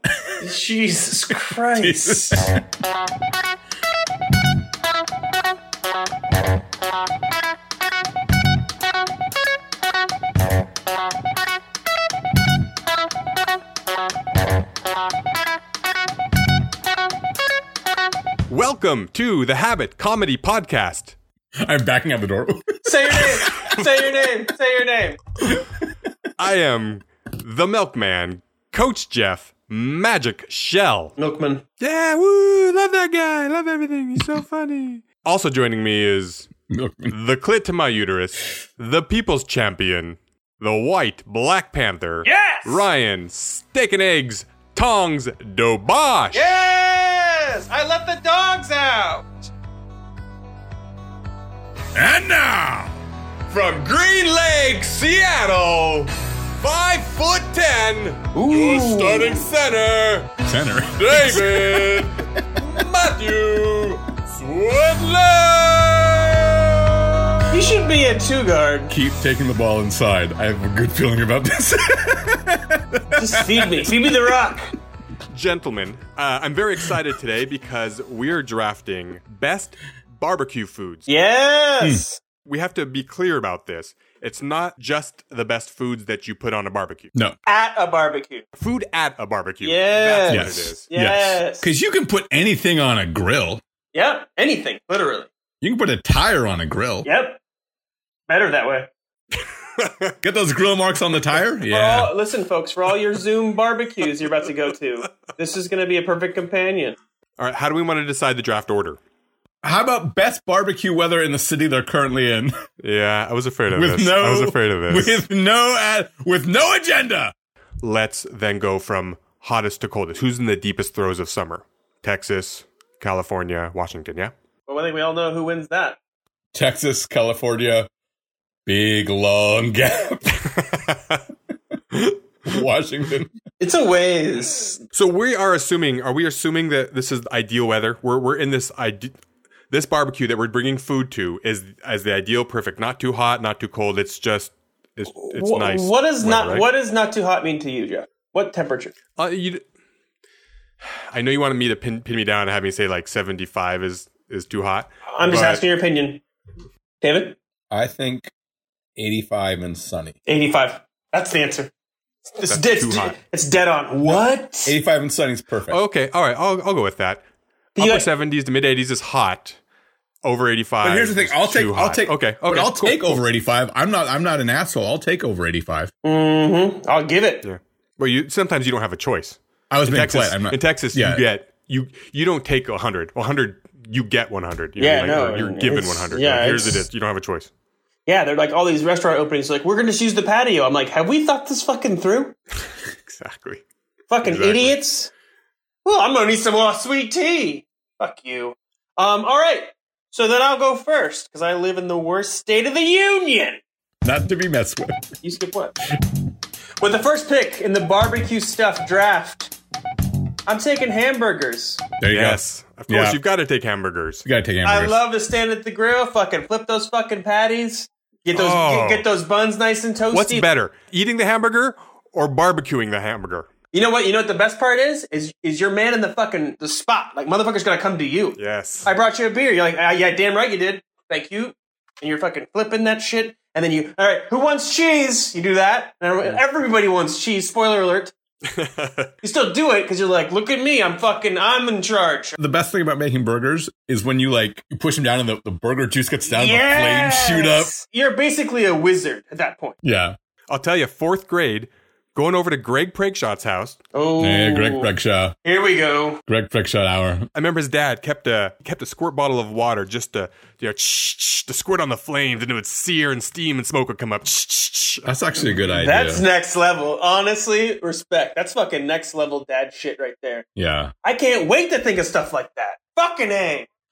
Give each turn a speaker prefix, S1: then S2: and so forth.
S1: Jesus Christ.
S2: Jesus.
S3: Welcome to the Habit Comedy Podcast.
S2: I'm backing out the door.
S1: Say your name. Say your name. Say your name.
S3: I am the Milkman, Coach Jeff, Magic Shell.
S1: Milkman.
S3: Yeah, woo! Love that guy. Love everything. He's so funny. Also joining me is
S2: Milkman.
S3: the clit to my uterus, the people's champion, the white Black Panther,
S1: Yes.
S3: Ryan, steak and eggs, tongs, dobosh.
S1: Yes. I let the dogs out.
S2: and now,
S3: From Green Lake, Seattle, five foot ten, your starting center,
S2: center.
S3: David Matthew Swedler.
S1: He should be a two guard.
S2: Keep taking the ball inside. I have a good feeling about this.
S1: Just feed me. Feed me the rock.
S3: Gentlemen, uh, I'm very excited today because we're drafting best barbecue foods.
S1: Yes.
S3: we have to be clear about this. It's not just the best foods that you put on a barbecue.
S2: no,
S1: At a barbecue.
S3: Food at a barbecue. That's
S1: Yes.
S2: yes.
S3: what it is.
S1: Yes.
S2: Because you can put anything on a grill.
S1: Yep. Anything. Literally.
S2: You can put a tire on a grill.
S1: Yep. Better that way.
S2: Get those grill marks on the tire?
S1: For
S2: Yeah.
S1: all- listen, folks, for all your Zoom barbecues you're about to go to, this is going to be a perfect companion.
S3: All right, how do we want to decide the draft order?
S2: How about best barbecue weather in the city they're currently in?
S3: Yeah, I was afraid of
S2: with
S3: this.
S2: no
S3: I was afraid of this.
S2: With no ad, with no agenda.
S3: Let's then go from hottest to coldest. Who's in the deepest throes of summer? Texas, California, Washington, yeah?
S1: But I think we all know who wins that.
S2: Texas, California, big long gap. Washington.
S1: It's a ways.
S3: So we are assuming. Are we assuming that this is the ideal weather? We're we're in this ide- this barbecue that we're bringing food to is as the ideal, perfect. Not too hot, not too cold. It's just it's it's
S1: Wh-
S3: nice.
S1: What is
S3: weather,
S1: not
S3: right?
S1: what does not too hot mean to you, Jeff? What temperature?
S3: Uh, you, Uh, I know you wanted me to pin, pin me down and have me say like 75 is is too hot.
S1: I'm just
S3: Right.
S1: asking your opinion. David,
S2: I think 85 and sunny.
S1: 85. That's the answer. It's,
S3: That's
S1: dead,
S3: too
S1: it's,
S3: hot.
S1: dead, it's dead on. What?
S2: 85 and sunny is perfect.
S3: Okay, all right, I'll I'll go with that.
S1: You
S3: Upper
S1: got-
S3: 70s to mid 80s is hot. Over 85.
S2: But here's the thing.
S3: is
S2: I'll take.
S3: too
S2: I'll
S3: hot.
S2: take.
S3: Okay. Okay.
S2: But I'll
S3: cool.
S2: take over 85. I'm not. I'm not an asshole. I'll take over 85.
S1: Mhm. I'll give it.
S3: Yeah. Well, you sometimes you don't have a choice.
S2: I was being
S3: Texas,
S2: polite. I'm not.
S3: in Texas,
S2: yeah.
S3: you get you you don't take 100. 100 you get 100. You know,
S1: Yeah,
S3: like,
S1: no,
S3: you're, you're
S1: and
S3: given
S1: it's-
S3: 100.
S1: yeah,
S3: Like, here's it
S1: it's-
S3: is. You don't have a choice.
S1: Yeah, they're like all these restaurant openings. Like, we're going to just use the patio. I'm like, have we thought this fucking through?
S3: Exactly.
S1: Fucking
S3: Exactly.
S1: idiots. Well, I'm going to need some more sweet tea. Fuck you. Um, all right. So then I'll go first because I live in the worst state of the union.
S2: Not to be messed with.
S1: You skip what? With the first pick in the barbecue stuff draft, I'm taking hamburgers.
S2: There you
S3: Yes. Of course,
S2: Yeah.
S3: you've got to take hamburgers.
S2: go. You gotta take
S1: I
S2: hamburgers.
S1: love to stand at the grill, fucking flip those fucking patties, get those
S3: Oh.
S1: get, get those buns nice and toasty.
S3: What's better, eating the hamburger or barbecuing the hamburger?
S1: You know what? You know what the best part is? Is is your man in the fucking the spot? Like motherfucker's gonna come to you.
S3: Yes.
S1: I brought you a beer. You're like, ah, yeah, damn right you did. Thank you. And you're fucking flipping that shit. And then you, all right, who wants cheese? You do that. And everyone- everybody wants cheese. Spoiler alert. You still do it because you're like, look at me. I'm fucking, I'm in charge.
S2: the best thing about making burgers is when you like you push them down and the, the burger juice gets down and the flames shoot up.
S1: Yes! You're basically a wizard at that point.
S2: Yeah.
S3: I'll tell you, fourth grade, going over to Greg Pregshot's house.
S1: Oh,
S2: Yeah, Greg Breckshaw.
S1: Here we go.
S2: Greg Breckshaw hour.
S3: I remember his dad kept a kept a squirt bottle of water just to you know shh, shh, to squirt on the flames, and it would sear and steam and smoke would come up. Shh, shh, shh.
S2: That's actually a good idea.
S1: That's next level. Honestly, respect. That's fucking next level dad shit right there.
S2: yeah.
S1: I can't wait to think of stuff like that. Fucking A.